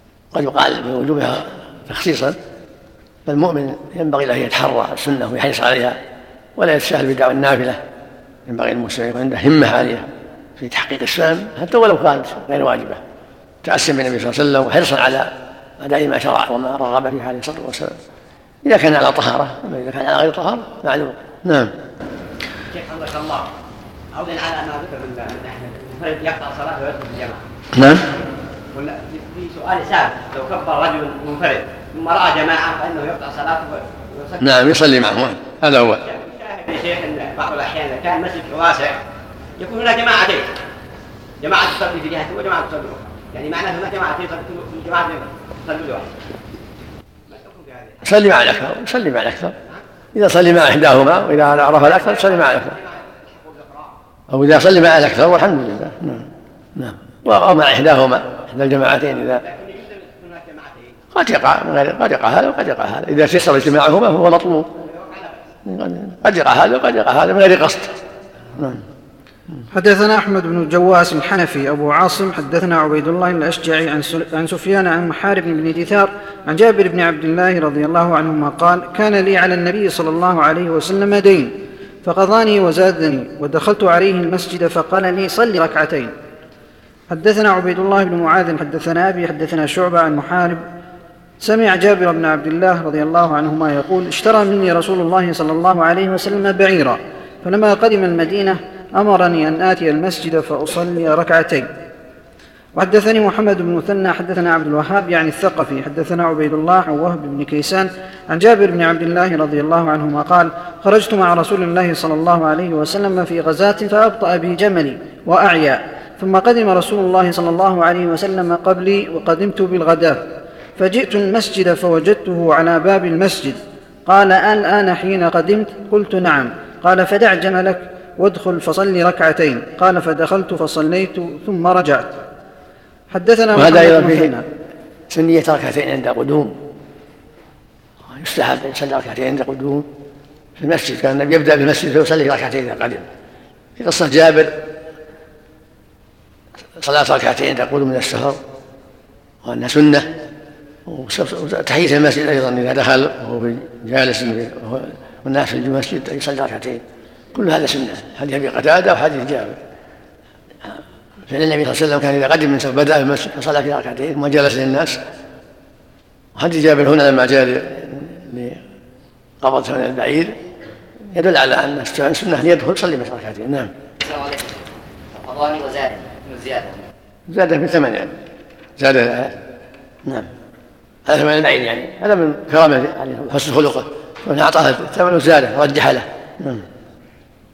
قد يقال بوجوبها تخصيصا. فالمؤمن ينبغي له أن يتحرى السنة ويحرص عليها ولا يتساهل بدعوى النافلة. ينبغي المسلم يكون عنده همة عاليه في تحقيق السنن حتى ولو كانت غير واجبة. تأسيا بالنبي صلى الله عليه وسلم وحرصا على أداء ما شرع وما رغب فيه عليه الصلاة والسلام. إذا كان على طهارة أما إذا كان على غير طهارة معلوم. نعم. شيخ حفظك الله. عودا على ما ذكر من المنفرد يقطع صلاته ويدخل في الجماعة. نعم. في سؤال سابق لو كبر رجل منفرد ثم راى جماعة فإنه يقطع صلاته نعم يصلي معهم هذا هو. شاهد يا شيخ إن بعض الأحيان إذا كان المسجد واسع يكون هناك جماعتين جماعة تصلي في جهة وجماعة تصلي أخرى يعني معناه هناك جماعتين في جماعة تصلي لوحده ما الحكم في هذه؟ صلي مع الأكثر صلي مع الأكثر. إذا صلي مع إحداهما وإذا عرف الأكثر صلي مع الأكثر. أو إذا صلي مع الأكثر والحمد لله. نعم نعم. أو مع إحداهما إحدى الجماعتين إذا لكن يجوز ان يكون هناك جماعتين قد يقع من غير قد يقع هذا وقد يقع هذا. إذا تيسر اجتماعهما فهو مطلوب. قد يقع هذا وقد يقع هذا من غير قصد. نعم. حدثنا أحمد بن الجواس الحنفي أبو عاصم حدثنا عبيد الله الأشجعي عن عن سفيان عن محارب بن دثار عن جابر بن عبد الله رضي الله عنهما قال كان لي على النبي صلى الله عليه وسلم دين فقضاني وزادني ودخلت عليه المسجد فقال لي صل ركعتين حدثنا عبيد الله بن معاذ حدثنا أبي حدثنا شعبة عن محارب سمع جابر بن عبد الله رضي الله عنهما يقول اشترى مني رسول الله صلى الله عليه وسلم بعيرا فلما قدم المدينة أمرني أن آتي المسجد فأصلي ركعتين. وحدثني محمد بن مثنى حدثنا عبد الوهاب يعني الثقفي حدثنا عبيد الله عن وهب بن كيسان عن جابر بن عبد الله رضي الله عنهما قال خرجت مع رسول الله صلى الله عليه وسلم في غزاة فأبطأ بي جملي وأعيا ثم قدم رسول الله صلى الله عليه وسلم قبلي وقدمت بالغداة. فجئت المسجد فوجدته على باب المسجد. قال الآن حين قدمت؟ قلت نعم. قال فدع جملك وادخل فصل ركعتين. قال فدخلت فصليت ثم رجعت. حدثنا وهذا بن فيه. سنية ركعتين عند قدوم. يستحب أن يصلي ركعتين عند قدوم. في المسجد كان النبي يبدأ بالمسجد فيصلي ركعتين إذا قدم في قصة جابر صلاة ركعتين عند قدوم من السفر وأنها سنة وتحية المسجد أيضا إذا دخل وهو في جالس والناس في المسجد يصلي ركعتين. كل هذا سنة. حديث أبي قتادة وحديث جابر فإن النبي صلى الله عليه وسلم كان إذا قدم من سفر بدأ بالمسجد فصلى في ركعتين ثم جلس للناس. وحديث جابر هنا لما جاء لقبض من البعير. يدل على أن السنة أن يدخل يصلي بس ركعتين. نعم. السلام عليكم. وزاد زياده زاد في ثمن يعني. زاد نعم. هذا ثمن البعير يعني. هذا من كرامة عليه حسن خلقه. وأن أعطاه الثمن وزاده رجح له. نعم.